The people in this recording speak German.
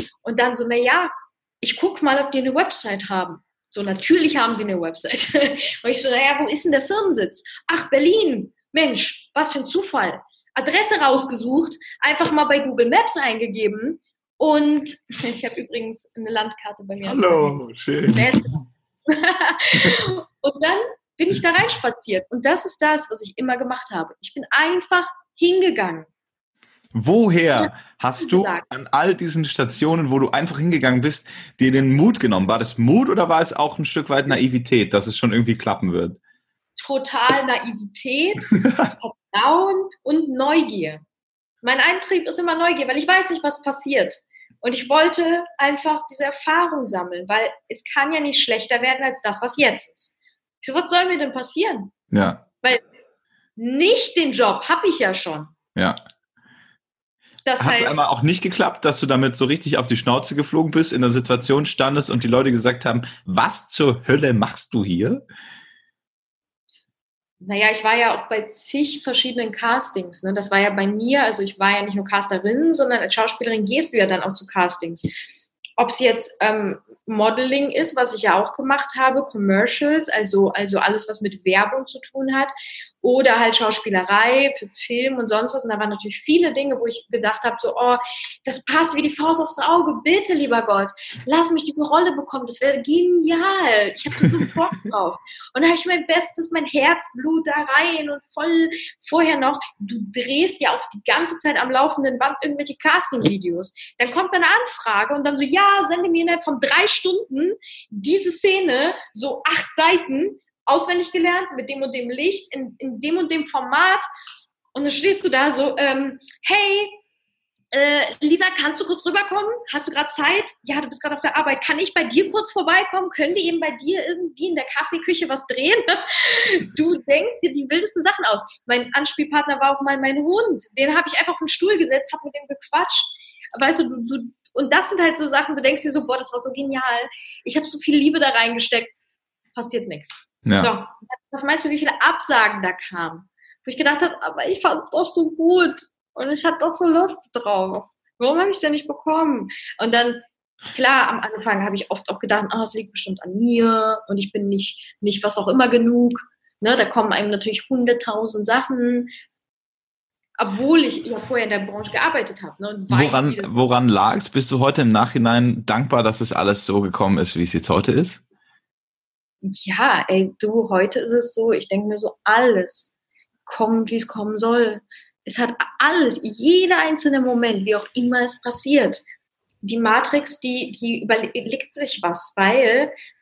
Und dann so, na ja, ich gucke mal, ob die eine Website haben. So, natürlich haben sie eine Website. Und ich so, naja, wo ist denn der Firmensitz? Ach, Berlin. Mensch, was für ein Zufall. Adresse rausgesucht, einfach mal bei Google Maps eingegeben und ich habe übrigens eine Landkarte bei mir. Hallo, schön. und dann bin ich da reinspaziert. Und das ist das, was ich immer gemacht habe. Ich bin einfach hingegangen. Woher hast du an all diesen Stationen, wo du einfach hingegangen bist, dir den Mut genommen? War das Mut oder war es auch ein Stück weit Naivität, dass es schon irgendwie klappen wird? Total Naivität, Vertrauen und Neugier. Mein Eintrieb ist immer Neugier, weil ich weiß nicht, was passiert. Und ich wollte einfach diese Erfahrung sammeln, weil es kann ja nicht schlechter werden als das, was jetzt ist. So, was soll mir denn passieren? Ja. Weil nicht den Job habe ich ja schon. Ja. Das Hat es einmal auch nicht geklappt, dass du damit so richtig auf die Schnauze geflogen bist, in der Situation standest und die Leute gesagt haben, was zur Hölle machst du hier? Naja, ich war ja auch bei zig verschiedenen Castings. Ne? Das war ja bei mir, also ich war ja nicht nur Casterin, sondern als Schauspielerin gehst du ja dann auch zu Castings. Ob es jetzt ähm, Modeling ist, was ich ja auch gemacht habe, Commercials, also, also alles, was mit Werbung zu tun hat, oder halt Schauspielerei für Film und sonst was. Und da waren natürlich viele Dinge, wo ich gedacht habe, so, oh, das passt wie die Faust aufs Auge, bitte, lieber Gott, lass mich diese Rolle bekommen, das wäre genial. Ich habe so Bock drauf. Und da habe ich mein Bestes, mein Herzblut da rein und voll vorher noch, du drehst ja auch die ganze Zeit am laufenden Band irgendwelche Casting-Videos. Dann kommt eine Anfrage und dann so, ja, sende mir innerhalb von drei Stunden diese Szene, so acht Seiten, auswendig gelernt, mit dem und dem Licht, in, in dem und dem Format. Und dann stehst du da so, ähm, hey, äh, Lisa, kannst du kurz rüberkommen? Hast du gerade Zeit? Ja, du bist gerade auf der Arbeit. Kann ich bei dir kurz vorbeikommen? Können wir eben bei dir irgendwie in der Kaffeeküche was drehen? du denkst dir die wildesten Sachen aus. Mein Anspielpartner war auch mal mein Hund. Den habe ich einfach auf den Stuhl gesetzt, habe mit dem gequatscht. Weißt du, du, du, und das sind halt so Sachen, du denkst dir so, boah, das war so genial. Ich habe so viel Liebe da reingesteckt. Passiert nichts. Ja. So, was meinst du, wie viele Absagen da kamen? Wo ich gedacht habe, aber ich fand es doch so gut und ich hatte doch so Lust drauf. Warum habe ich es denn nicht bekommen? Und dann, klar, am Anfang habe ich oft auch gedacht, oh, es liegt bestimmt an mir und ich bin nicht, nicht was auch immer genug. Ne, da kommen einem natürlich hunderttausend Sachen, obwohl ich ja vorher in der Branche gearbeitet habe. Ne, woran woran lag es? Bist du heute im Nachhinein dankbar, dass es alles so gekommen ist, wie es jetzt heute ist? Ja, ey, du, heute ist es so, ich denke mir so, alles kommt, wie es kommen soll. Es hat alles, jeder einzelne Moment, wie auch immer es passiert. Die Matrix, die, die überlegt sich was, weil